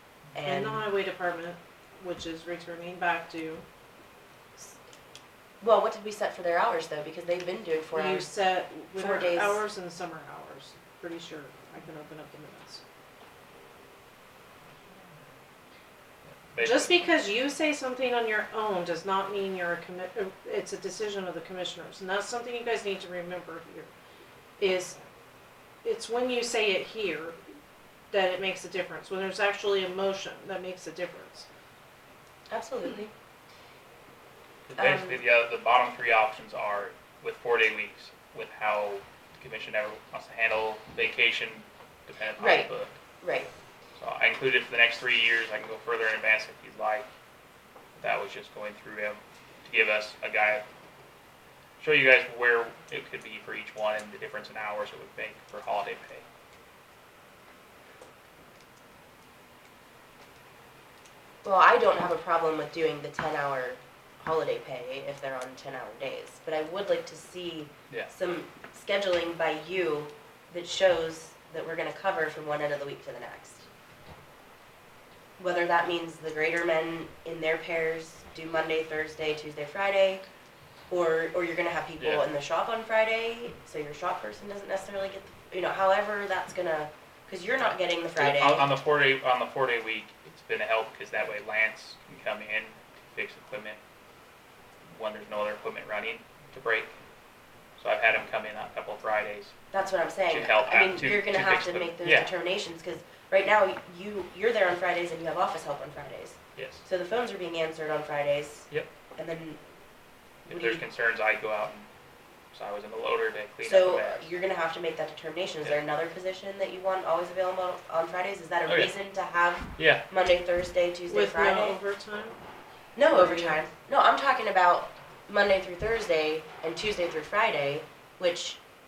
And and, the highway department, which is returning back to, well, what did we set for their hours though? Because they've been doing four you hours. set Four days. winter hours and summer hours, pretty sure, I can open up the minutes. Just because you say something on your own does not mean you're a commit, uh, it's a decision of the commissioners, and that's something you guys need to remember here, is it's when you say it here that it makes a difference, when there's actually a motion that makes a difference. Absolutely. Basically, the, other- the bottom three options are with four day weeks, with how the commission ever wants to handle vacation dependent on Right. the book. Right. So I included for the next three years, I can go further in advance if you'd like. That was just going through him to give us a guide, show you guys where it could be for each one and the difference in hours it would make for holiday pay. Well, I don't have a problem with doing the ten hour holiday pay if they're on ten hour days, but I would like to see Yeah. some scheduling by you that shows that we're gonna cover from one end of the week to the next. Whether that means the greater men in their pairs do Monday, Thursday, Tuesday, Friday, or, or you're gonna have people Yeah. in the shop on Friday, so your shop person doesn't necessarily get, the you know, however that's gonna, cause you're not getting the Friday. On, on the four day on the four day week, it's been a help because that way Lance can come in, fix equipment when there's no other equipment running to break. So I've had him come in on a couple of Fridays. That's what I'm saying. To help I out, mean, to- you're gonna to have fix to them. make those Yeah. determinations, cause right now, you, you're there on Fridays and you have office help on Fridays. Yes. So the phones are being answered on Fridays. Yep. And then, If there's concerns, I go out and so I was in the loader to clean up the so bags. you're gonna have to make that determination. Is there another position that you want always available on Fridays? Is that a Oh, yeah. reason to have Yeah. Monday, Thursday, Tuesday, With no Friday? overtime, No overtime. No, I'm talking about Monday through Thursday and Tuesday through Friday, which